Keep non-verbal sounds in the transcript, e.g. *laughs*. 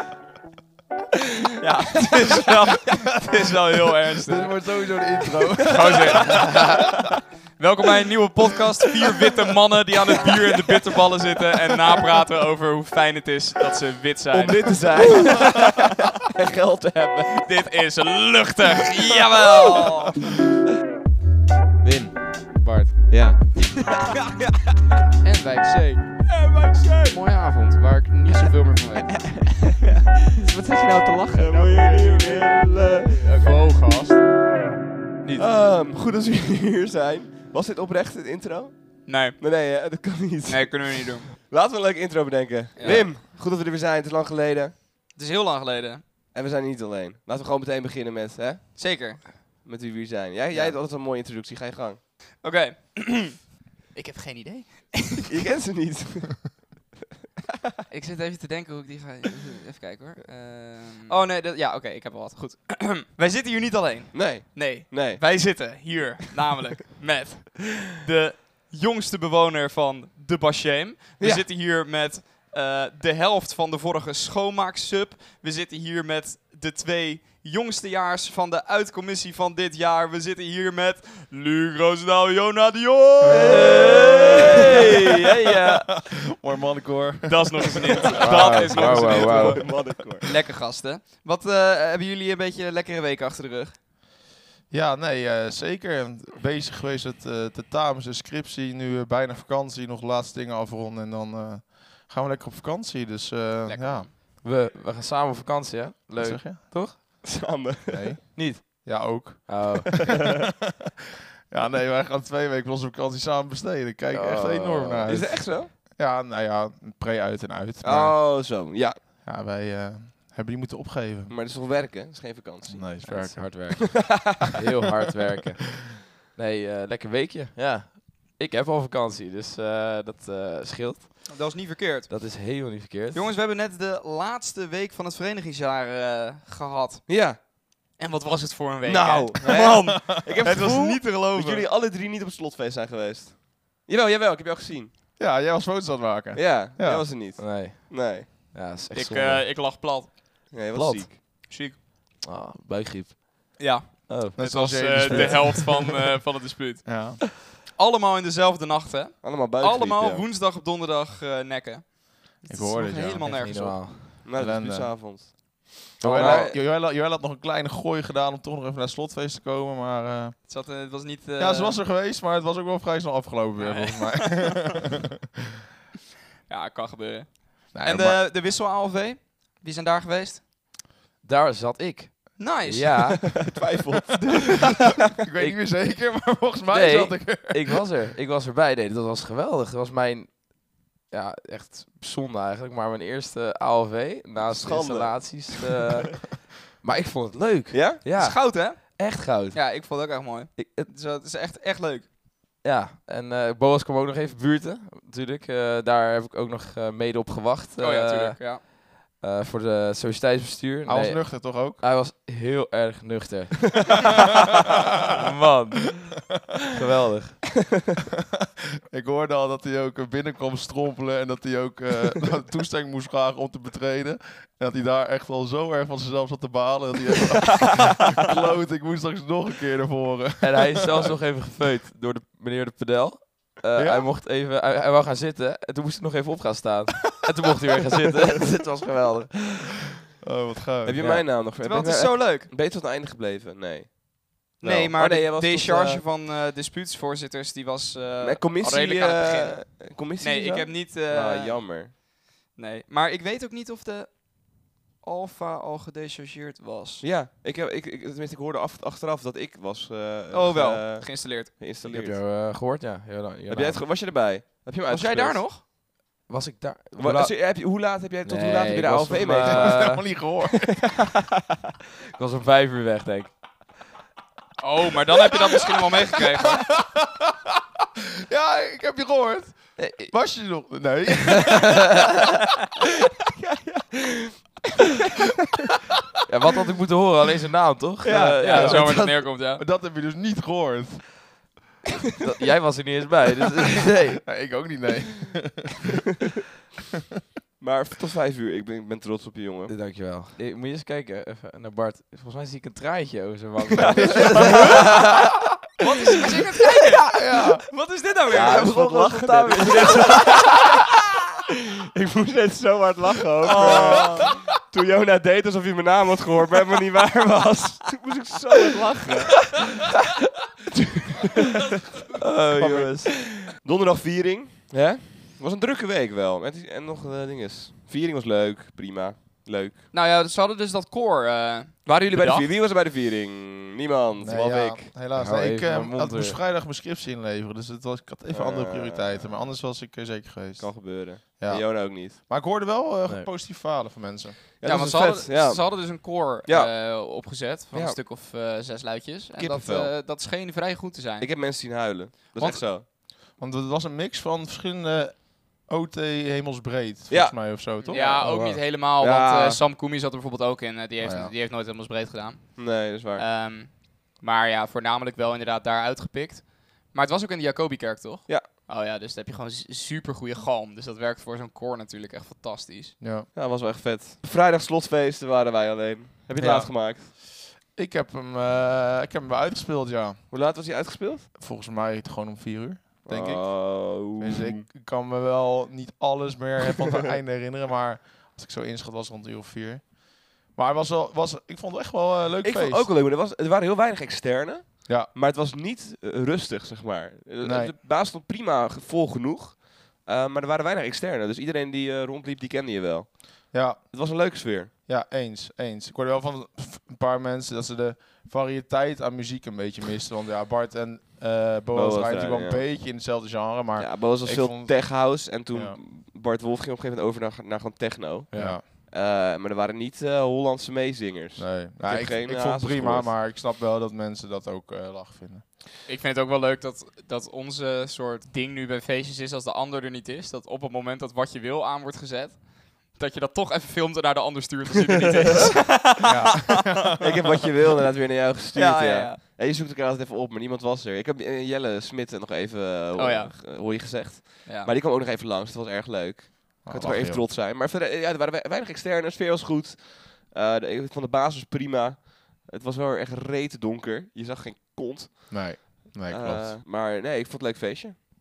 Ja, *laughs* het is wel, het is wel heel ernstig. Dit wordt sowieso de intro. Gozer. Welkom bij een nieuwe podcast. Vier witte mannen die aan het bier en de bitterballen zitten en napraten over hoe fijn het is dat ze wit zijn. *laughs* Om dit te zijn. *laughs* en geld te hebben. Dit is luchtig. Jawel. Wim, Bart. *laughs* ja. En wijk C. En wij zijn. Mooie avond, waar ik niet zoveel meer van *laughs* weet. Wat zit je nou te lachen? Go gast. Ehm, goed dat jullie hier zijn. Was dit oprecht het intro? Nee. Nee, nee, eh, dat kan niet. Nee, kunnen we niet doen. Laten we een leuke intro bedenken. Ja. Wim, goed dat we er weer zijn. Het is lang geleden. Het is heel lang geleden. En we zijn niet alleen. Laten we gewoon meteen beginnen met, hè? Zeker. Met wie we hier zijn. Jij, jij hebt altijd een mooie introductie. Ga je gang. Oké. Ik heb geen idee. je kent ze niet. Ik zit even te denken hoe ik die ga... Even kijken hoor. Ehm, Oh nee, dat, ja, oké, ik heb al wat. Goed. *clears throat* wij zitten hier niet alleen. Nee, Nee. nee. Wij zitten hier *laughs* namelijk met de jongste bewoner van de Bashem. We Ja. zitten hier met eh, de helft van de vorige schoonmaaksub. We zitten hier met de twee jongstejaars van de uitcommissie van dit jaar. We zitten hier met Luc Roosendaal, Jona Dion. Hey. Hey, hey, ja. Mormannenkoor. Dat is nog eens een intro. Dat is nog eens een wauw, intro. wauw. Mannenkoor. Lekker gasten. Wat eh, hebben jullie een beetje een lekkere week achter de rug? Ja, nee, eh, zeker. En Bezig geweest met eh tentamens en scriptie. Nu eh, bijna vakantie, nog de laatste dingen afronden. En dan eh, gaan we lekker op vakantie. Dus eh, Lekker. ja. we, we gaan samen op vakantie, hè? Wat Leuk. zeg je? Samen. Nee. *laughs* Niet? Ja, *laughs* *laughs* ook. Oh. Ja, nee, wij gaan twee weken onze vakantie samen besteden. Ik Kijk echt Oh. enorm naar Is uit. dat echt zo? Ja, nou ja, pre-uit en uit. Maar Oh, zo. Ja, ja, wij eh, hebben die moeten opgeven. maar dat is toch werken? Dat is geen vakantie. Nee, is Het is werk. hard werken. Heel hard werken. Nee, eh, lekker weekje. Ja. Ik heb al vakantie, dus eh, dat eh, scheelt. Dat is niet verkeerd. Dat is helemaal niet verkeerd. Jongens, we hebben net de laatste week van het verenigingsjaar eh, gehad. Ja. En wat was het voor een week? Nou, hè? man. heb het ik *laughs* het was gevoel niet te Dat geloven. jullie alle drie niet op het slotfeest zijn geweest. Jawel, jawel. Ik heb jou gezien. Ja, jij was foto's aan het maken. Ja, jij was er niet. Nee. Nee. Ja, dat is echt ik, zonde. eh, ik lag plat. Nee, je was Plat. ziek. Ziek. Ah, buikgriep. Ja, Oh. het Net was zoals eh, jij. de helft van, eh, van het dispuut. Ja. *laughs* Allemaal in dezelfde nacht, hè? Allemaal buiten. Allemaal woensdag op donderdag eh, nekken. Ik hoor het. het, ja. Helemaal Echt niet nergens op. normaal. Oh, Nou, dat is Ellende. dispuutsavond. Joël maar- had- Joël had- Joël had nog een kleine gooi gedaan om toch nog even naar het slotfeest te komen, maar... eh, Het, zat, eh, het was niet... ja, eh, ze was er geweest, maar het was ook wel vrij snel afgelopen weer, volgens mij. *laughs* Ja, kan gebeuren. Nee, en maar- de, de wissel ALV? Wie zijn daar geweest? Daar zat ik. Nice. *laughs* Ja, *laughs* Twijfel. ik weet niet meer zeker, *laughs* maar volgens mij Nee. zat ik er. ik was er. Ik was erbij. Nee, dat was geweldig. Dat was mijn, ja, echt zonde eigenlijk. Maar mijn eerste ALV naast de Schande. installaties. eh, maar ik vond het leuk. Ja? Het is Ja, goud, hè? echt goud. Ja, Ja, ik vond het ook echt mooi. ik, het, Dus dat is echt, echt leuk. ja. en eh Boas kwam ook nog even buurten, natuurlijk. Eh, daar heb ik ook nog eh, mede op gewacht. oh ja, eh, natuurlijk. Ja. eh, voor de sociëteitsbestuur. Hij was Nee, nuchter, toch *laughs* ook? Hij was heel erg nuchter. Man. Geweldig. Ik hoorde al dat hij ook eh, binnenkwam strompelen en dat hij ook eh, *laughs* dat toestemming moest vragen om te betreden. En dat hij daar echt al zo erg van zichzelf zat te balen. Dat hij echt *laughs* kloot, ik moet straks nog een keer naar voren. En hij is zelfs nog even gefeut door de, meneer de pedel. Eh, Ja? Hij mocht even, hij, hij wou gaan zitten en toen moest hij nog even op gaan staan. en toen mocht hij weer gaan zitten. Dit was geweldig. Oh, wat gaaf. Heb je Ja. *laughs* mijn naam nog? Terwijl Ben het is je- zo leuk. Ben je tot het einde gebleven? Nee. Nee, Wel. maar Oh, nee, jij de was tot, decharge eh, van eh dispuutsvoorzitters, die was eh, Nee, al commissie, redelijk aan het eh, begin. commissie Nee, zo? ik heb niet... eh, Ah, jammer. nee, maar ik weet ook niet of de Alfa al gedechargeerd was. Ja, ik heb, ik, ik, tenminste, ik hoorde af, achteraf dat ik was eh, oh, ge- wel. geïnstalleerd. Ik heb geïnstalleerd. jou eh, gehoord, ja. Heel lang- heel Heb jij het, lang. ge- was je erbij? Heb je hem Was jij daar nog? Was ik daar? Wa- Hoe la- zie- heb je- hoe laat heb jij, tot Nee, hoe laat heb je ik de was ALV nog meegemaakt? maar- Dat is eh, helemaal niet gehoord. ik was om vijf uur weg, denk ik. Oh, maar dan heb je dat misschien wel meegekregen. Ja, ik heb je gehoord. Was je er nog? Nee. Ja, wat had ik moeten horen? Alleen zijn naam, toch? Ja, Eh, ja, dat- zo maar dat- *laughs* het neerkomt, ja. Maar dat heb je dus niet gehoord. dat- jij was er niet eens bij. Dus, nee. Nee, ik ook niet, nee. *laughs* Maar tot vijf uur, ik ben, ik ben trots op je jongen. *laughs* Dankjewel. Ik, moet je eens kijken even naar Bart. Volgens mij zie ik een traantje over zijn wang. Wat is, ik zie het kijken. *laughs* Wat is dit nou weer? Ja, dat is wat lachen. spontaan dit. ik moest net zo hard lachen over... Oh. eh, *laughs* toen Jona deed alsof hij mijn naam had gehoord, maar helemaal niet waar was. *laughs* Toen moest ik zo hard lachen. Oh, jongens. Donderdag viering. Ja? was een drukke week wel. Met, en nog eh, dinges. Viering was leuk, prima. Leuk. Nou ja, ze hadden dus dat koor. eh, Waren jullie bij de Bedacht. viering? Wie was er bij de viering? Niemand, Nee, behalve ja, ik. Helaas. Hou Nee, ik even eh, mijn mond had, moest weer. vrijdag mijn scriptie inleveren, dus het was, ik had even andere Eh. prioriteiten. Maar anders was ik er zeker geweest. Kan gebeuren. Ja. En Jona ook niet. Maar ik hoorde wel eh Nee. positief verhalen van mensen. ja, dat want was ze vet, hadden, ja. ze hadden dus een koor Ja. eh, opgezet van Ja. een stuk of eh, zes luidjes. En dat, Kippenvel. eh, dat scheen vrij goed te zijn. Ik heb mensen zien huilen. Dat is Want- echt zo. Want het was een mix van verschillende OT hemelsbreed, volgens Ja. mij of zo, toch? ja, Oh, ook wow. niet helemaal, Ja. want eh, Sam Koumi zat er bijvoorbeeld ook in. eh, die, heeft, Oh, ja. die heeft nooit helemaal breed gedaan. Nee, dat is waar. Ehm, maar ja, voornamelijk wel inderdaad daar uitgepikt. Maar het was ook in de Jacobikerk, toch? Ja. Oh ja, dus dan heb je gewoon super goede galm. Dus dat werkt voor zo'n koor natuurlijk echt fantastisch. Ja. Ja, dat was wel echt vet. Vrijdag slotfeesten waren wij alleen. Heb je het Ja. laat gemaakt? Ik heb hem, eh, ik heb hem wel uitgespeeld, ja. Hoe laat was hij uitgespeeld? Volgens mij gewoon om vier uur. Denk ik. oh. Dus ik kan me wel niet alles meer van het *laughs* einde herinneren, maar als ik zo inschat was het rond een uur of vier. Maar het was wel, was, ik vond het echt wel een leuk Ik feest. vond het ook wel leuk, maar er, was, er waren heel weinig externen. Ja. Maar het was niet eh, rustig, zeg maar. Eh, Nee. De baas stond prima ge- vol genoeg. eh, maar er waren weinig externen. Dus iedereen die eh, rondliep, die kende je wel. Ja, Het was een leuke sfeer. ja, eens, eens. Ik hoorde wel van een paar mensen dat ze de variëteit aan muziek een beetje misten. Want ja, Bart en eh Boas draaien natuurlijk wel een ja. beetje in hetzelfde genre, maar ja. ja, Boas was ik veel vond- tech house. En toen Ja. Bart Wolf ging op een gegeven moment over naar, naar gewoon techno. ja. Eh, maar er waren niet eh, Hollandse meezingers. Nee, nou, heb ik, geen, ik eh, vond het hazes prima, gehoord. maar ik snap wel dat mensen dat ook eh lach *laughs* vinden. Ik vind het ook wel leuk dat, dat onze soort ding nu bij feestjes is als de ander er niet is. Dat op het moment dat wat je wil aan wordt gezet, dat je dat toch even filmt en naar de ander stuurt als die *laughs* er niet is. ja. ik heb wat je wil inderdaad weer naar jou gestuurd. Ja, ja. En je zoekt elkaar altijd even op, maar niemand was er. Ik heb eh, Jelle Smit nog even, eh, ho- Oh ja. eh, hoor je gezegd. Ja. Maar die kwam ook nog even langs, dat was erg leuk. Oh, Ik kan toch wel even trots zijn. Maar verder, eh, ja, er waren we- weinig externe, de sfeer was goed. Eh, de, van de basis prima. Het was wel echt reet donker. Je zag geen kont. Nee, nee, klopt. Eh, maar nee, ik vond het een leuk feestje.